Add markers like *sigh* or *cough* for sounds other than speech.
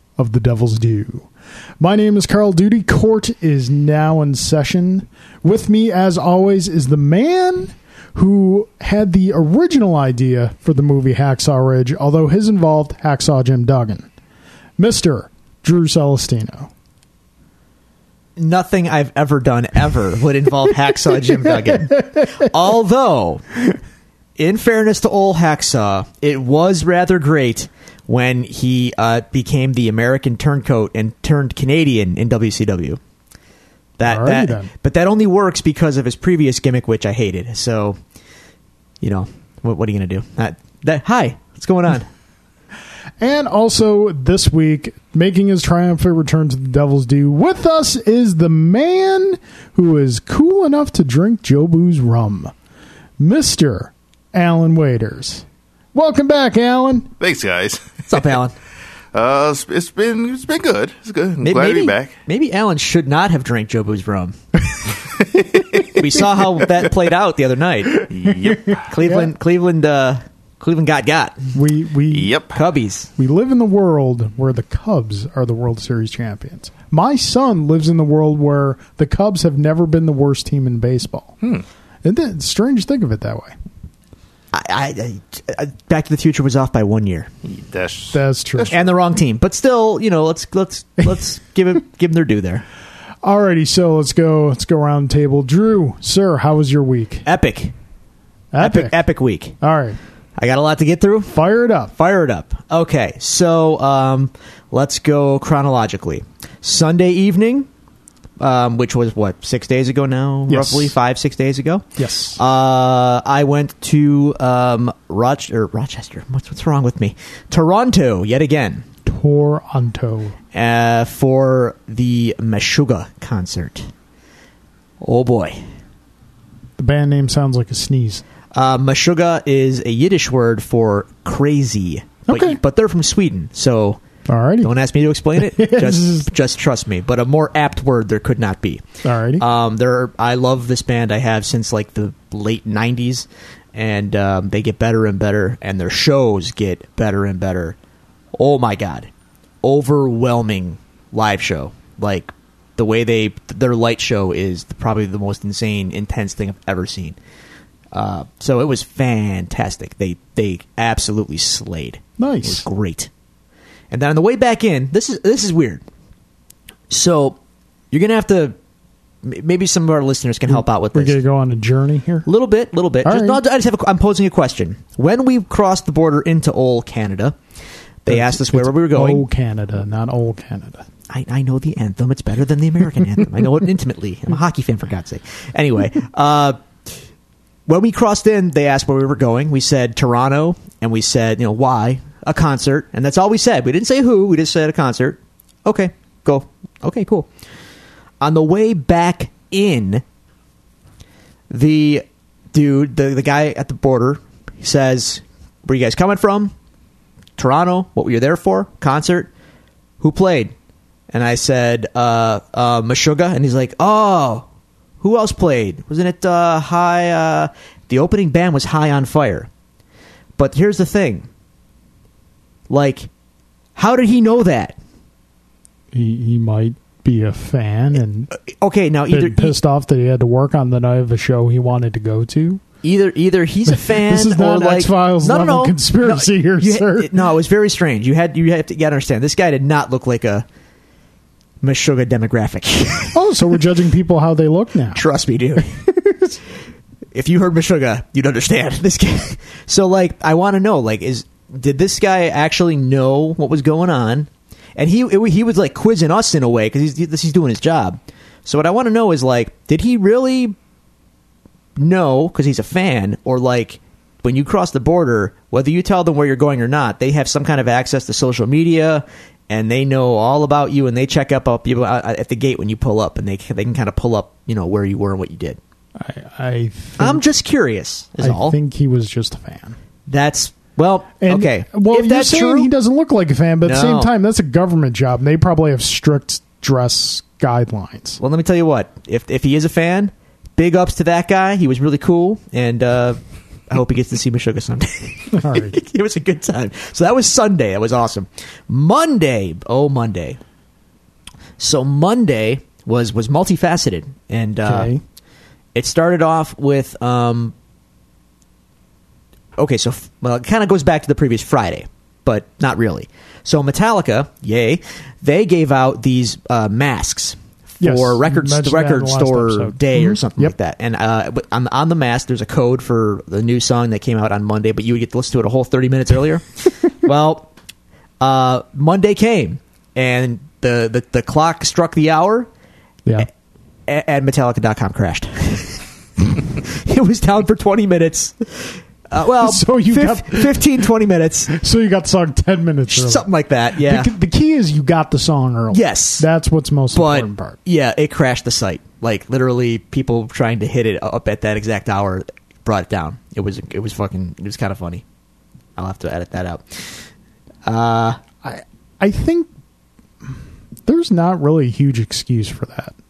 of The Devil's Due. My name is Carl Duty. Court is now in session. With me, as always, is the man who had the original idea for the movie Hacksaw Ridge, although his involved Hacksaw Jim Duggan, Mr. Drew Celestino. nothing I've ever done ever would involve Hacksaw Jim Duggan. Although, in fairness to old Hacksaw, it was rather great when he uh, became the American turncoat and turned Canadian in WCW. That, Alrighty that then. but that only works because of his previous gimmick, which I hated. So, you know, what, what are you gonna do? That, that hi, what's going on? And also this week, making his triumphant return to the Devil's Due, with us is the man who is cool enough to drink Jobu's rum, Mr. Alan Waiters. Welcome back, Alan. Thanks, guys. *laughs* What's up, Alan? Uh, it's, it's been it's been good. It's good. I'm May- glad maybe, to be back. Maybe Alan should not have drank Jobu's rum. *laughs* we saw how that played out the other night. Yep. Cleveland, Cleveland, uh, Cleveland got got We we yep. Cubbies. we live in the world where the Cubs are the World Series champions. My son lives in the world where the Cubs have never been the worst team in baseball. Isn't it strange to think of it that way? I, I, I, Back to the Future was off by one year, That's, That's true. and the wrong team. But still, you know, let's let's let's give it give them their due there. Alrighty, so let's go. Let's go round table. Drew, sir, how was your week? Epic, epic, epic, week. All right, I got a lot to get through. fire it up. Fire it up. Okay, so um, let's go chronologically. Sunday evening, um, which was what six days ago now, Yes. roughly five six days ago. Yes. Uh, I went to um, Roch- or Rochester. What's what's wrong with me? Toronto yet again Toronto. uh, for the Meshuga concert. Oh boy, The band name sounds like a sneeze. uh, Meshuga is a Yiddish word for crazy. But- Okay. but, they're from Sweden, so Alrighty. don't ask me to explain it. just just trust me. But a more apt word there could not be. Alrighty. Um, there, I love this band. I have since like the late '90s, and um, they get better and better, and their shows get better and better. Oh my god, overwhelming live show! Like the way they their light show is probably the most insane, intense thing I've ever seen. Uh, so it was fantastic. They they absolutely slayed. Nice. it was great. And then on the way back in, this is this is weird. So you're gonna have to m- maybe some of our listeners can help out with We're gonna this. go on a journey here. A little bit, little bit. All Just, right. no, I just have a, I'm posing a question. When we crossed the border into old Canada, they asked us where It's we were going. Old Canada, not old Canada. I, I know the anthem. It's better than the American anthem. I know it intimately. I'm a hockey fan, for God's sake. Anyway, uh, when we crossed in, they asked where we were going. We said Toronto, and we said, you know, why? A concert. And that's all we said. We didn't say who. We just said a concert. Okay, go. Okay, cool. On the way back in, the dude, the, the guy at the border, says, Where you guys coming from? Toronto. What were you there for? Concert. Who played? And I said, uh, uh, Meshuggah. And he's like, Oh, who else played? Wasn't it uh, High? Uh, the opening band was High on Fire. But here's the thing like, how did he know that? He, he might be a fan and Okay, now Uh, either been pissed off that he had to work on the night of a show he wanted to go to. either either *laughs* he's a fan This is or not an like X-Files no, no, level no. conspiracy no, here, you- sir. No, *laughs* it was very strange. You had you have to you gotta understand this guy did not look like a Meshuggah demographic. *laughs* Oh, so we're judging people how they look now. Trust me, *laughs* dude. if you heard Meshuggah, you'd understand this guy. *laughs* So like, I want to know like is did this guy actually know what was going on? And he it, he was like quizzing us in a way because he's he's doing his job. So what I want to know is like, did he really no, because he's a fan, or like when you cross the border, whether you tell them where you're going or not, they have some kind of access to social media, and they know all about you, and they check up up you uh, at the gate when you pull up, and they they can kind of pull up, you know, where you were and what you did. I, I think, I'm just curious, is I all. think he was just a fan. That's well, And- okay. Well, if you're that's saying true, he doesn't look like a fan, but at the same No. time, that's a government job, and they probably have strict dress guidelines. Well, let me tell you what. If if he is a fan, big ups to that guy. He was really cool, and uh, I hope he gets to see Meshuggah *laughs* someday. All right. *laughs* it was a good time. So that was Sunday. That was awesome. Monday. Oh, Monday. So Monday was was multifaceted, and uh, Okay. it started off with um. Okay, so f- well, it kind of goes back to the previous Friday, but not really. So Metallica, yay, they gave out these uh, masks for Yes, records, mentioned the that in record the last store episode. day or Mhm. something Yep. like that. And uh, but on, on the mask, there's a code for the new song that came out on Monday, but you would get to listen to it a whole 30 *laughs* minutes earlier. well, uh, Monday came, and the, the, the clock struck the hour, Yeah. Eh. a- and Metallica.com crashed. *laughs* it was down for 20 minutes. Uh, *laughs* well, So you got- 15, *laughs* 20 minutes, So you got the song ten minutes early. something like that. Yeah. The, the key is you got the song early. Yes. That's what's most but important part. yeah, it crashed the site. Like literally, people trying to hit it up at that exact hour brought it down. It was it was fucking it was kind of funny. I'll have to edit that out. Uh, I I think there's not really a huge excuse for that